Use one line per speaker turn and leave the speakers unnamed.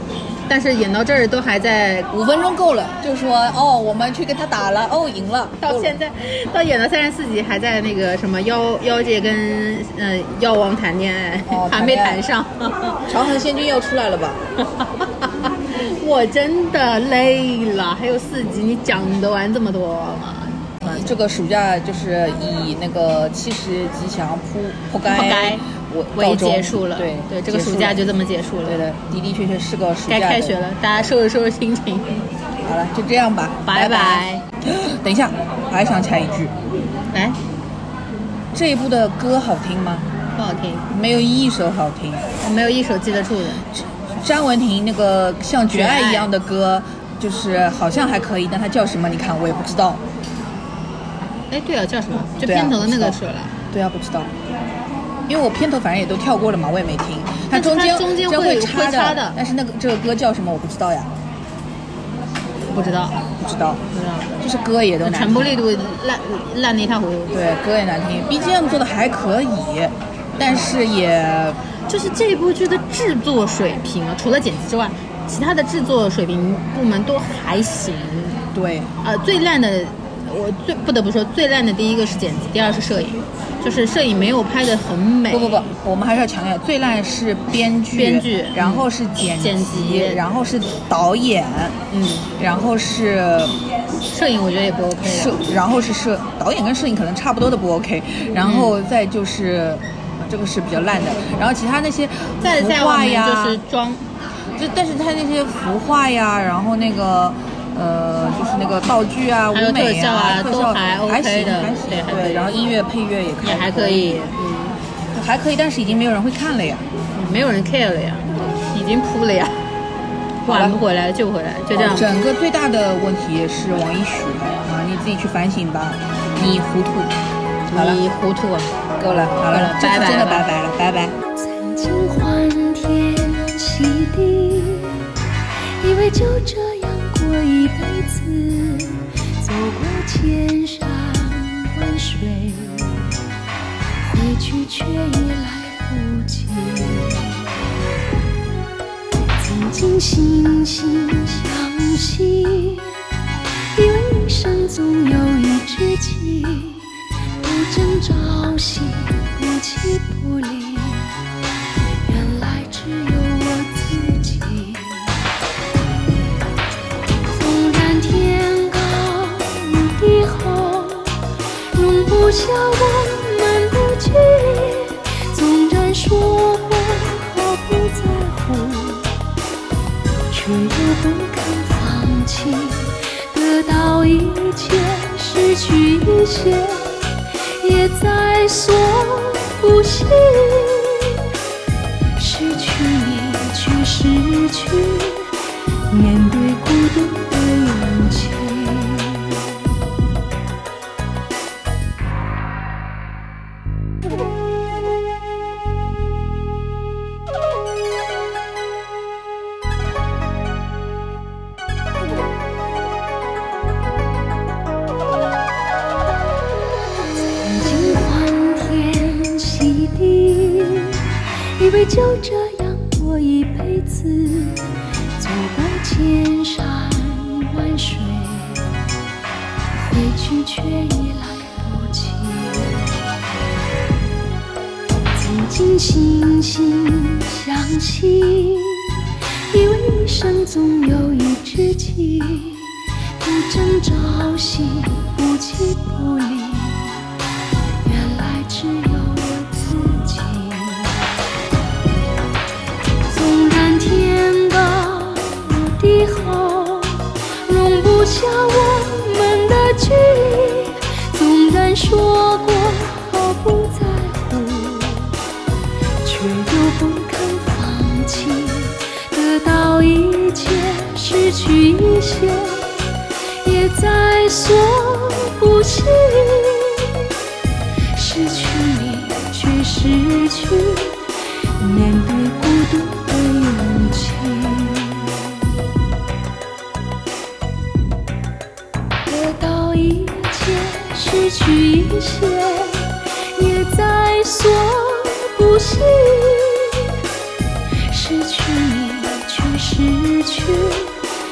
但是演到这儿都还在
五分钟够了，就说哦，我们去跟他打了，哦，赢了，
到现在，到演到三十四集还在那个什么妖妖界跟嗯、妖王谈恋爱，
哦
还
谈
没
恋爱
谈上。
在长恒仙君要出来了吧？
我真的累了，还有四集，你讲得完这么多吗？
这个暑假就是以那个七十吉祥扑扑街
扑街
我
哎我也结束了，
对
对，这个暑假就这么结束了。
对的，的的确确是个暑假
该
的。
开学了，大家收拾收拾心情，
好了，就这样吧，
拜哎
拜。等一下，我还想起来一句，
来，
这一部的歌好听吗？
不好听，
没有一首好听。
我没有一首记得住的。
詹雯婷那个像《绝爱
绝爱》
一样的歌，就是好像还可以，但它叫什么？你看我也不知道。
哎，对啊，叫什么？就
对啊
片头的那个
不知
是
道
了。
对啊，不知道，因为我片头反正也都跳过了嘛，我也没听。它
但是
中
它
间
中间
真
会
会
有会
插
插的
但是那个这个歌叫什么我不知道呀，
不知道，
不知道，
不知道。
就是歌也都难
传播
听。
力度烂烂的一塌糊涂。
对，歌也难听，BGM 做的还可以，但是也
就是这部剧的制作水平，啊除了剪辑之外，其他的制作水平部门都还行。
对，
呃，最烂的，我最不得不说最烂的第一个是剪辑，第二是摄影，就是摄影没有拍的很美。
不不不，我们还是要强调，最烂是编剧，
编剧嗯
然后是剪
剪辑
然后是导演，
嗯，
然后是
摄影我觉得也不 OK
摄
了。，
然后是摄导演跟摄影可能差不多的不 OK，然后
嗯
再就是。这个是比较烂的，然后其他那些
再
服
再往
化
面
呀，
就是装，
就但是他那些服化呀，然后那个呃，就是那个道具啊、
还有
舞美呀、
特效啊
特
都
效
还 OK
行
的
还行
对还可
对，
以
然后音乐配乐也
也还可以，嗯，
还可以，但是已经没有人会看了呀。
没有人 care 了呀，已经扑了呀，
好了
挽不回来救回来，就这样。
啊整个最大的问题是王一许啊，你自己去反省吧，你糊涂，好了，
你糊涂啊！
够了，好
够了
了，这
拜
次
拜
真的
了
拜拜了，拜拜。
曾经欢天喜地，以为就这样过一辈子，走过千山万水，回去却已来不及。曾经惺惺相惜，以为一生总有一知己，不争朝夕，不弃不离。原来只有我自己。纵然天高路低后，容不下我们的距离。纵然说过毫不在乎，却又不肯放弃。得到一切，失去一些，也在所不惜。失去你，去失去，面对孤独的勇气。曾经欢天喜地。以为就这样过一辈子，走过千山万水，回去却已来不及。曾经惺惺相惜，以为一生总有一知己，不争朝夕，不弃不离，原来只有我自己。纵然天高地厚，容不下我们的距离。纵然说过毫不在乎，却又不肯放弃。得到一切，失去一些，也在所不惜。失去你，却失去面对孤独的勇气。得到一切，失去一些，也在所不惜。失去你，却失失去。